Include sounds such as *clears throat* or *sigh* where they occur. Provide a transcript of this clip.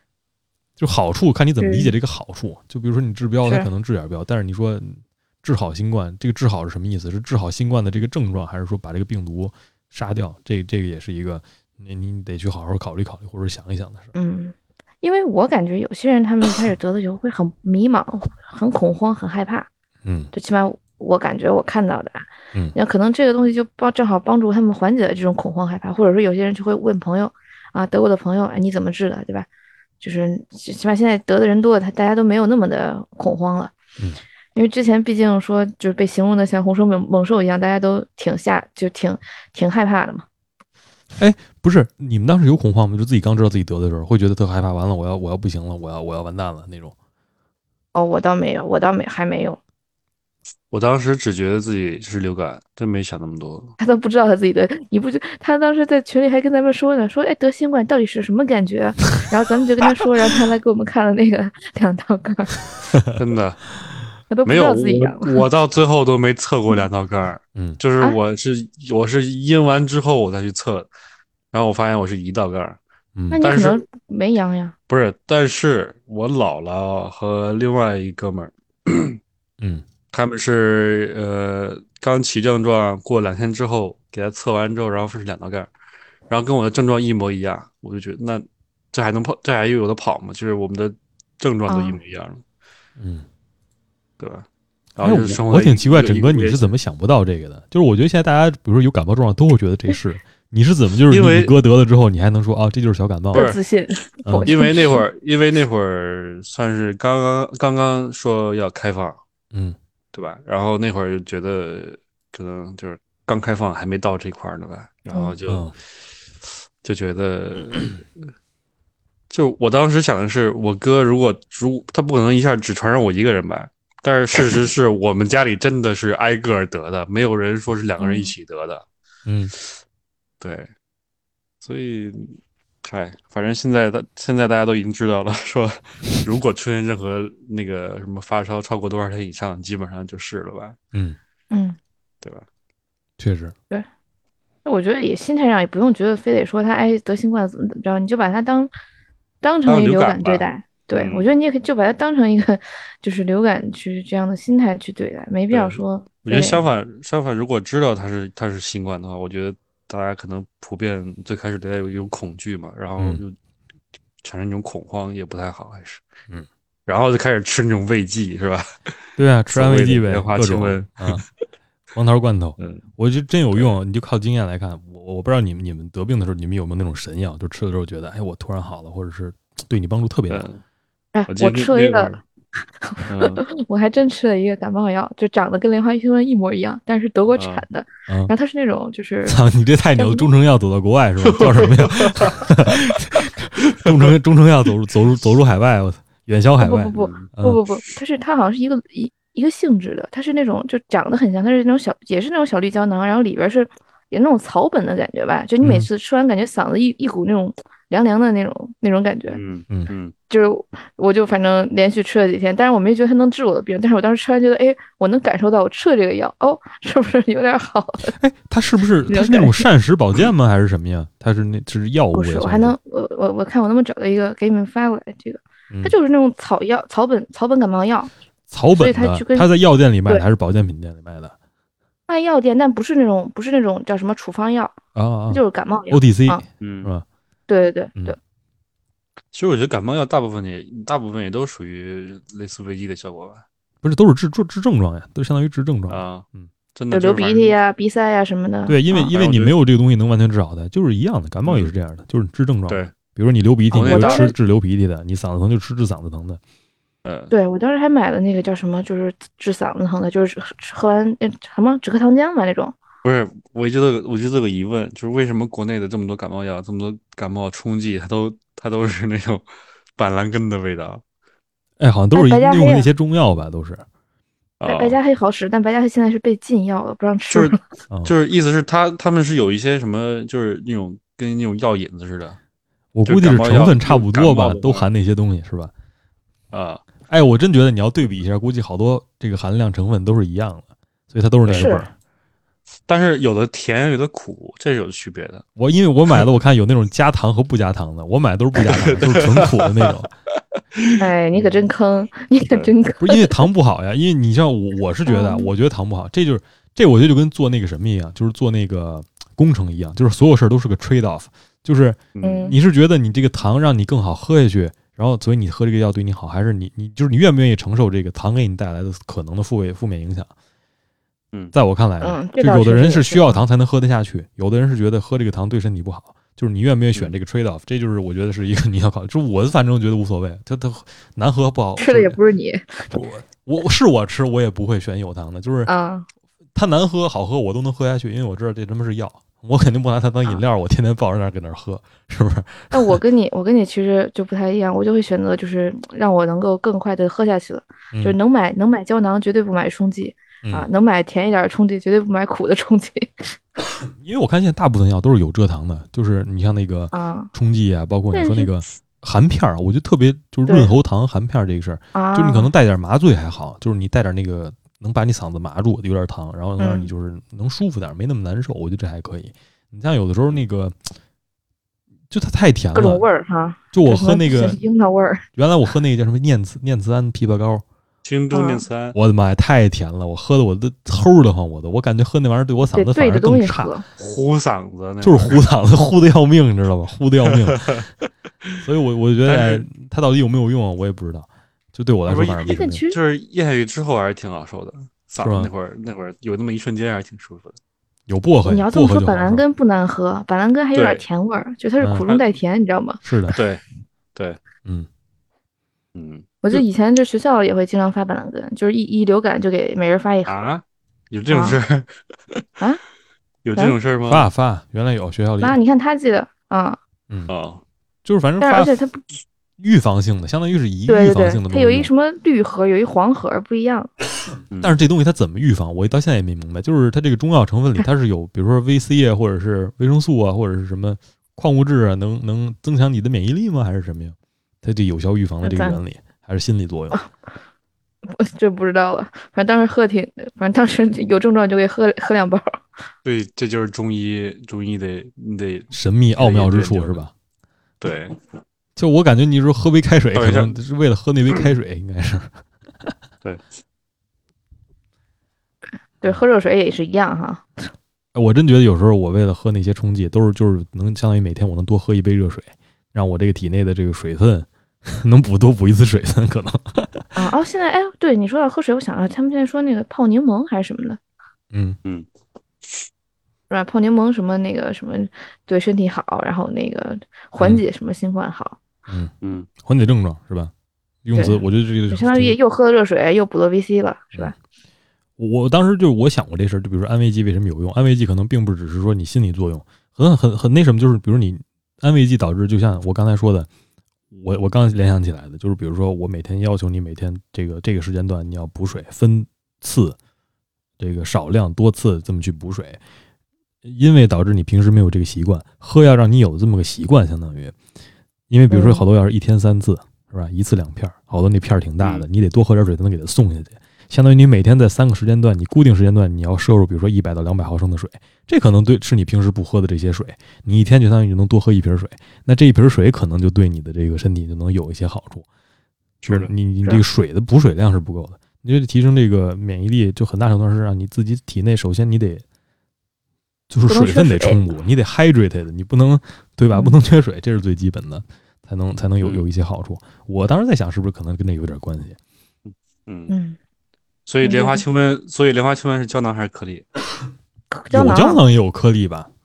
就好处看你怎么理解这个好处。就比如说你治标，它是可能治点标，但是你说嗯治好新冠，这个治好是什么意思？是治好新冠的这个症状，还是说把这个病毒杀掉？这这个也是一个你你得去好好考虑考虑，或者想一想的事儿。嗯，因为我感觉有些人他们一开始得了以后会很迷茫、很恐慌、很害怕，嗯最起码我感觉我看到的啊，嗯那可能这个东西就帮正好帮助他们缓解了这种恐慌害怕，或者说有些人就会问朋友啊，德国的朋友，哎，你怎么治的，对吧？就是起起码现在得的人多了，他大家都没有那么的恐慌了，嗯，因为之前毕竟说就是被形容的像洪水猛猛兽一样，大家都挺吓，就挺挺害怕的嘛。哎不是你们当时有恐慌吗？就自己刚知道自己得的时候，会觉得特害怕，完了我要我要不行了，我要我要完蛋了那种。哦，我倒没有，我倒没还没有，我当时只觉得自己是流感，真没想那么多。 *laughs* 他都不知道他自己的，你不就他当时在群里还跟咱们说呢，说哎得新冠到底是什么感觉啊？ *laughs* 然后咱们就跟他说，然后他来给我们看了那个两道杠，真的他都不没知有道自己阳 *laughs* 我，我到最后都没测过两道杠儿，嗯就是啊我是我是阴完之后我再去测，然后我发现我是一道杠儿，嗯那，你但可是能没阳呀。不是，但是我姥姥和另外一哥们儿，嗯， *clears throat* 他们是呃刚起症状，过两天之后给他测完之后，然后分是两道杠儿，然后跟我的症状一模一样，我就觉得那这还能跑，这还有的跑吗？就是我们的症状哦都一模一样了，嗯，对吧？然哎，后我就是生活我在挺一奇怪，一个整一哥个你月是怎么想不到这个的？就是我觉得现在大家，比如说有感冒症状，都会觉得这是，你是怎么就是因你为你哥得了之后，你还能说啊，这就是小感冒？不自信， *laughs* 嗯否因为定那会儿，因为那会儿算是刚刚刚刚说要开放，嗯对吧？然后那会儿就觉得可能就是刚开放还没到这块儿呢吧，然后就、嗯就觉得，就我当时想的是，我哥如果如他不可能一下只传染我一个人吧。但是事实是我们家里真的是挨个儿得的，没有人说是两个人一嗯起得的。嗯，对，所以，嗨，反正现在大现在大家都已经知道了，说如果出现任何那个什么发烧超过多少天以上，基本上就是了吧，嗯，嗯，对吧？确实，我觉得也心态上也不用觉得非得说他哎得新冠怎么怎么着，你就把它当当成当一个流流感感对吧待。对，我嗯觉得你也可以就把它当成一个就是流感去这样的心态去对待，没必要对说我觉得非得相反，相反，如果知道它是它是新冠的话，我觉得大家可能普遍最开始对它有一种恐惧嘛，然后嗯就产生一种恐慌，也不太好，还是嗯， *laughs* 然后就开始吃那种慰藉，是吧？对啊，吃安慰剂呗，莲花各种清瘟 *laughs* 啊，黄桃罐头，嗯，我觉得真有用。你就靠经验来看，我我不知道你们你们得病的时候，你们有没有那种神药，就吃了之后觉得，哎，我突然好了，或者是对你帮助特别大。嗯，哎，我我记得吃了那一会个 *laughs* 儿，嗯我还真吃了一个感冒药，就长得跟莲花清瘟一模一样，但是德国产啊的。嗯然后它是那 *laughs* 种就是，操，你这太牛了！中成药走到国外是吧？叫什么呀？ *laughs* 中成中成药走入走入走入海外，我操，远销海不外不。不嗯嗯不不不，它是它好像是一个一一个性质的，它是那种就长得很像，它是那种小也是那种小绿胶囊，然后里边是有那种草本的感觉吧，就你每嗯次吃完感觉嗓子一一股那种凉凉的那种那种感觉，嗯嗯嗯就是我就反正连续吃了几天，但是我没觉得它能治我的病，但是我当时吃完觉得，哎，我能感受到我吃了这个药，哦，是不是有点好了？哎，它是不是了解它是那种膳食保健吗？还是什么呀？它是那是药物不也是，算我还能，我我我看我能不能找到一个给你们发过来这个，嗯它就是那种草药、草本、草本感冒药，草所本以它的就，跟它在药店里卖的对还是保健品店里卖的卖药店，但不是那种不是那种叫什么处方药，啊啊它就是感冒药。 ？OTC 啊嗯是。吧？对对对对嗯，其实我觉得感冒药大部分也大部分也都属于类似危机的效果吧。不是，都是治治治症状呀，都相当于治症状。啊，嗯，真就的流就是鼻反涕正呀、鼻塞呀什么的。对，因为啊因为我你觉得嗯没有这个东西能完全治好的，就是一样的，感冒也是这样的，就是治症状。对，比如说你流鼻涕，我你那就当吃时治流鼻涕的；你嗓子疼就吃治嗓子疼的。呃，对我当时还买了那个叫什么，就是治嗓子疼的，就是喝喝完那什么止咳糖浆吧那种。不是，我一直都有我一直都有个疑问，就是为什么国内的这么多感冒药，这么多感冒冲剂，它都它都是那种 *laughs* 板蓝根的味道哎，好像都是哎白加用黑那啊些中药吧，都是。啊白？白加黑好使，但白加黑现在是被禁药了，不让吃就了。 *laughs* 是啊就是意思是他他们是有一些什么，就是那种跟那种药引子似的我就估计是感冒成药分差不感多冒吧的，都话含那些东西是吧？啊。哎，我真觉得你要对比一下，估计好多这个含量成分都是一样的，所以它都是那是个味儿。但是有的甜，有的苦，这是有区别的。我因为我买的，我看有那种加糖和不加糖的，我买的都是不加糖的，都是纯苦的 *laughs* 那种。 *laughs* 哎，你可真坑，你可真坑。不是因为糖不好呀，因为你像我，我是觉得啊，嗯我觉得糖不好，这就是这，我觉得就跟做那个什么一样，就是做那个工程一样，就是所有事儿都是个 trade off，就是嗯你是觉得你这个糖让你更好喝下去，然后所以你喝这个药对你好，还是你你就是你愿不愿意承受这个糖给你带来的可能的负面负面影响？嗯在我看来啊，嗯就这倒有的确人实也是是需要糖才能喝得下去，有的人是觉得喝这个糖对身体不好，就是你愿不愿意选嗯这个 trade off，这就是我觉得是一个 *laughs* 你要考虑。就是我反正觉得无所谓，它它难喝不好吃的就也不是你我是我吃，我也不会选有糖的，就是啊，它难喝好喝我都能喝下去，因为我知道这他妈是药，我肯定不拿它当饮料，我天天抱着那儿搁那儿喝，是不是？ *laughs* 那我跟你，我跟你其实就不太一样，我就会选择就是让我能够更快的喝下去了，就是嗯能买能买胶囊绝对不买冲剂啊，嗯，能买甜一点的冲剂绝对不买苦的冲剂因为我看现在大部分药都是有蔗糖的，就是你像那个啊冲剂啊，包括你但说那是个含片儿，我觉得特别就是对润喉糖含片儿这个事儿，啊，就是你可能带点麻醉还好，就是你带点那个能把你嗓子麻住，有点糖，然后能让你嗯就是能舒服点，没那么难受，我觉得这还可以。你像有的时候那个，就它太甜了，各种味儿哈。就我喝那个是樱桃味儿，原来我喝那个叫什么念慈念慈庵枇杷膏，京东嗯念慈庵，我的妈呀，太甜了！我喝的我都齁的慌，我都我感觉喝那玩意儿对我嗓得子反对而着东更西差，喝。呼嗓子那就是会儿呼嗓子， *laughs* 呼的要命，你知道吗？呼的要 *laughs* 命。所以我我觉得但是哎它到底有没有用啊，我也不知道。就对我来说，反正没什哎么但用其实就是咽下去之后还是挺好受的，嗓是吗子那会儿那会儿有那么一瞬间还是挺舒服的。有薄荷，你要这么薄荷说，就板好蓝受根不难喝，板蓝根还有点对甜味儿，就它是嗯苦中带甜，你知道吗？是 *laughs* 的，对，嗯，嗯我记得以前这学校也会经常发板蓝根，就是一一流感就给每人发一盒啊，有这种事儿哎啊？ *laughs* 有这种事儿吗？发发原来有学校里有妈，你看他记得啊，嗯，哦，就是反正但是发而且它不预防性的，相当于是一对预对防性的东对，它西有一用。什么绿盒，有一黄盒不一样。嗯但是这东西它怎么预防，我到现在也没明白。就是它这个中药成 *laughs* 分里，它是有比如说 VC 啊，或者是维生素啊，或者是什么矿物质啊，能能增强你的免疫力吗？还是什么呀？它这有效预防的这个那咱原理，还是心理作哦用？我这不知道了，反正当时喝挺，反正当时有症状就给喝喝两包。对，这就是中医，中医得你得神秘奥妙之对处对是吧？对，就我感觉，你说喝杯开水，等可一下能是为了喝那杯开水，应该是 *laughs* 对，喝热水也是一样哈。我真觉得有时候我为了喝那些冲剂，都是就是能相当于每天我能多喝一杯热水，让我这个体内的这个水分 *laughs* 能补多补一次水分，可能啊哦，现在哎，对你说到喝水，我想到他们现在说那个泡柠檬还是什么的，嗯是吧？泡柠檬什么那个什么对身体好，然后那个缓解什么新冠好，嗯嗯，缓解症状是吧？用词对我觉得这个就相当于又喝了热水，又补了维 C 了，是吧？我当时就是我想过这事儿，就比如说安慰剂为什么有用？安慰剂可能并不只是说你心理作用，很很很那什么，就是比如你安慰剂导致，就像我刚才说的，我我刚联想起来的，就是比如说我每天要求你每天这个这个时间段你要补水，分次这个少量多次这么去补水，因为导致你平时没有这个习惯，喝药让你有这么个习惯，相当于，因为比如说嗯好多药是一天三次，是吧？一次两片儿，好多那片儿挺大的，你得多喝点水才能给它送下去。相当于你每天在三个时间段，你固定时间段你要摄入，比如说一百到两百毫升的水，这可能对是你平时不喝的这些水，你一天就相当于你能多喝一瓶水，那这一瓶水可能就对你的这个身体就能有一些好处。 *laughs* 就是是的你你是啊这个水的补水量是不够的，你就提升这个免疫力，就很大程度上是让你自己体内首先你得就是不能水分缺得水充足，你得 hydrated，你不能对吧？嗯不能缺水，这是最基本的，才能才能有嗯有一些好处。我当时在想，是不是可能跟这有点关系？嗯，嗯，所以嗯莲花清瘟，所以莲花清瘟是胶囊还是颗粒？有胶囊胶囊也有颗粒吧？